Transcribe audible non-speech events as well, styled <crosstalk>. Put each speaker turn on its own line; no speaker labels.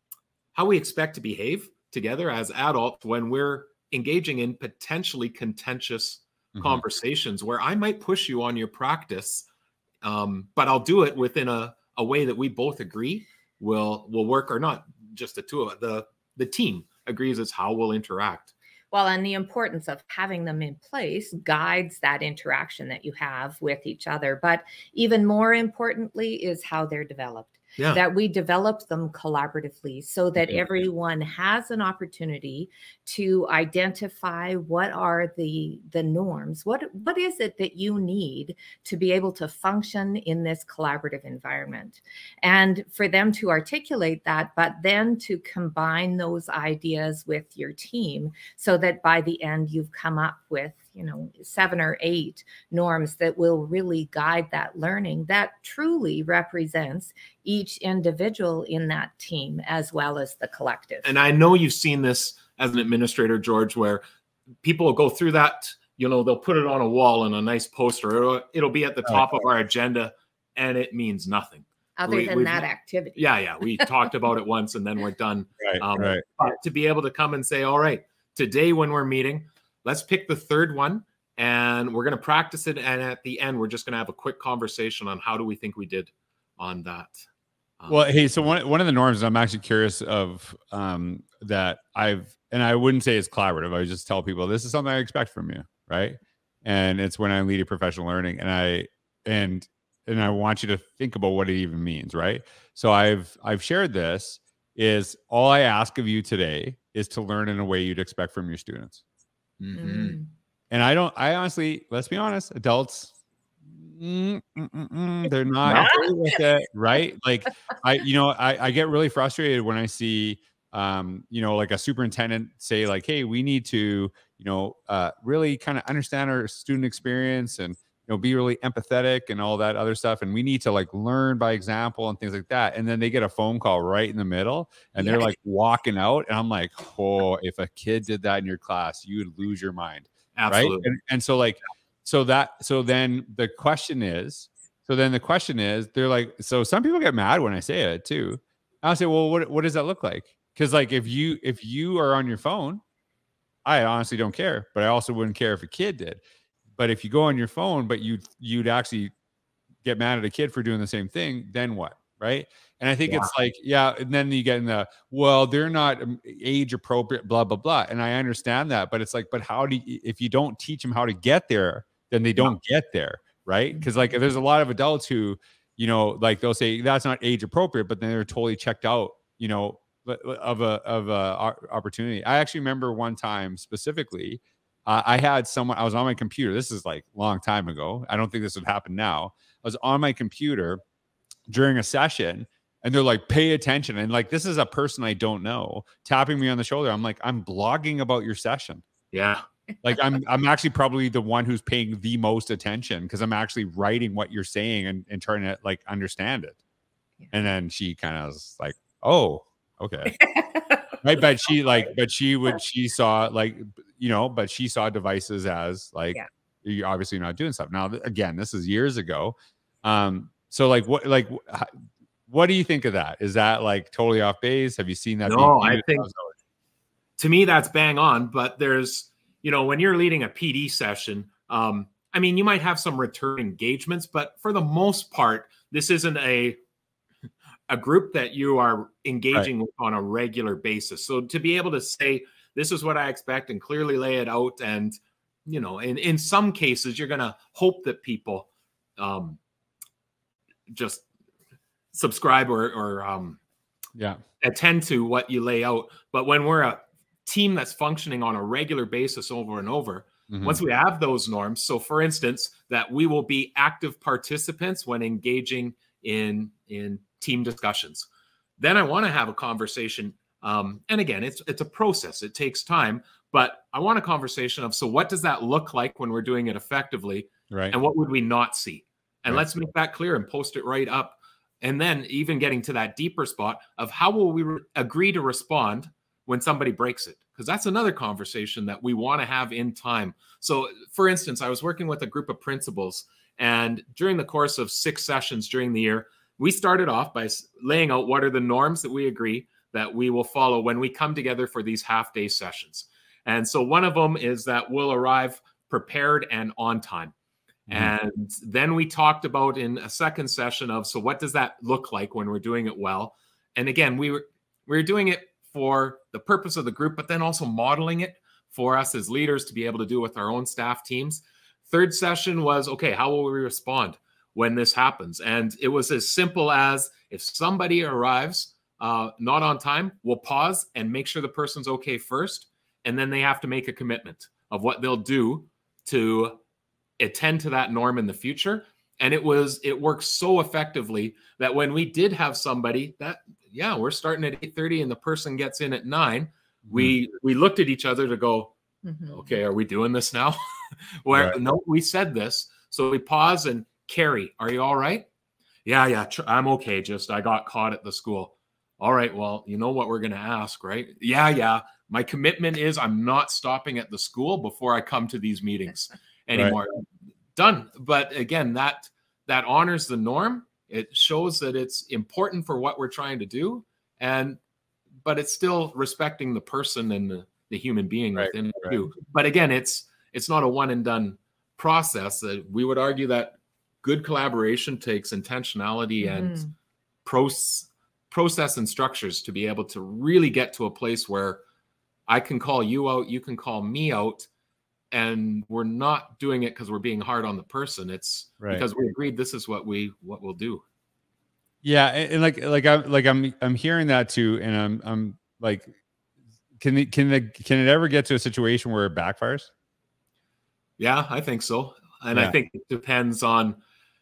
how we expect to behave together as adults when we're engaging in potentially contentious
Mhm.
conversations where I might push you on your practice, um, but I'll do it within a, a way that we both agree will will work or not. Just the two of the the team agrees as how we'll interact.
Well, and the importance of having them in place guides that interaction that you have with each other. But even more importantly, is how they're developed.
Yeah.
That we develop them collaboratively so that
Mhm.
everyone has an opportunity to identify what are the the norms. What what is it that you need to be able to function in this collaborative environment? And for them to articulate that, but then to combine those ideas with your team so that by the end you've come up with you know seven or eight norms that will really guide that learning that truly represents each individual in that team as well as the collective
and I know you've seen this as an administrator, George, where people will go through that. You know, they'll put it on a wall in a nice poster. It'll, it'll be at the top of our agenda, and it means nothing.
other
we-
than that activity
Yeah, yeah. We <laughs> talked about it once, and then we're done.
Right.
Um,
right.
But to be able to come and say, "All right, today when we're meeting, let's pick the third one, and we're going to practice it, and at the end, we're just going to have a quick conversation on how do we think we did on that." Um,
Well, hey, so one one of the norms I'm actually curious of um, that I've and I wouldn't say it's collaborative. I just tell people this is something I expect from you, right? And it's when I lead a professional learning, and I and and I want you to think about what it even means, right? So I've I've shared this is all I ask of you today is to learn in a way you'd expect from your students.
Mhm.
Mm.
And I don't, I honestly, let's be honest, adults, mm, mm, mm, mm, they're <laughs> not with it, right? Like, I, you know, I, I get really frustrated when I see, um, you know, like a superintendent say, like, hey, we need to, you know, uh, really kind of understand our student experience and, know, be really empathetic and all that other stuff. And we need to like learn by example and things like that. And then they get a phone call right in the middle and they're like walking out. And I'm like, oh, if a kid did that in your class, you would lose your mind
Absolutely.
right and, and so like so that so then the question is so then the question is they're like so some people get mad when i say it too i'll say well what, what does that look like because like if you if you are on your phone i honestly don't care but i also wouldn't care if a kid did but if you go on your phone but you you'd actually get mad at a kid for doing the same thing then what right? And i think
Yeah.
it's like yeah and then you get in the well they're not age appropriate blah blah blah. And i understand that but it's like but how do you if you don't teach them how to get there then they don't get there right? Mm-hmm. Because like there's a lot of adults who you know like they'll say that's not age appropriate but then they're totally checked out you know of a of a uh, opportunity. I actually remember one time specifically uh, I had someone, I was on my computer. This is like a long time ago. I don't think this would happen now. I was on my computer during a session and they're like, pay attention. And like, this is a person I don't know tapping me on the shoulder. I'm like, I'm blogging about your session.
Yeah.
Like I'm I'm actually probably the one who's paying the most attention because I'm actually writing what you're saying and, and trying to like understand it. And then she kind of was like, oh, okay. <laughs> right. But she like, but she would she saw like, you know, but she saw devices as like
Yeah.
you're obviously not doing stuff. Now again, this is years ago. Um, so like what like what do you think of that? Is that like totally off base? Have you seen that?
No, I think- to me that's bang on but there's you know when you're leading a pd session um i mean you might have some return engagements but for the most part this isn't a a group that you are engaging with on a regular basis so to be able to say this is what i expect and clearly lay it out and you know in in some cases you're going to hope that people um just subscribe or or um
yeah.
attend to what you lay out. But when we're a team that's functioning on a regular basis over and over,
Mhm.
once we have those norms, so for instance, that we will be active participants when engaging in in team discussions, then I want to have a conversation. Um, and again, it's it's a process; it takes time. But I want a conversation of so what does that look like when we're doing it effectively,
right.
and what would we not see? And
Right.
let's make that clear and post it right up. And then even getting to that deeper spot of how will we re- agree to respond when somebody breaks it? Because that's another conversation that we want to have in time. So, for instance, I was working with a group of principals, and during the course of six sessions during the year, we started off by laying out what are the norms that we agree that we will follow when we come together for these half day sessions. And so, one of them is that we'll arrive prepared and on time.
Mhm.
And then we talked about in a second session of so what does that look like when we're doing it well? And again, we were we were doing it for the purpose of the group, but then also modeling it for us as leaders to be able to do with our own staff teams. Third session was okay, how will we respond when this happens? And it was as simple as if somebody arrives uh, not on time, we'll pause and make sure the person's okay first, and then they have to make a commitment of what they'll do to attend to that norm in the future and it was it worked so effectively that when we did have somebody that yeah we're starting at 8.30 and the person gets in at 9 we we looked at each other to go
Mhm.
okay are we doing this now <laughs> where
Right.
no we said this so we pause and carrie are you all right? Yeah yeah i'm okay just i got caught at the school. All right well you know what we're going to ask right? Yeah yeah my commitment is i'm not stopping at the school before i come to these meetings <laughs> anymore. Done but again that that honors the norm. It shows that it's important for what we're trying to do and but it's still respecting the person and the, the human being
Right,
within it
right.
too. But again it's it's not a one and done process. Uh, we would argue that good collaboration takes intentionality and
Mhm.
pros- process and structures to be able to really get to a place where I can call you out, you can call me out, and we're not doing it because we're being hard on the person. It's
Right.
because we agreed this is what we what we'll do.
Yeah, and, and like like I'm like I'm I'm hearing that too, and I'm I'm like, can it can the can it ever get to a situation where it backfires?
Yeah, I think so, and
Yeah.
I think it depends on.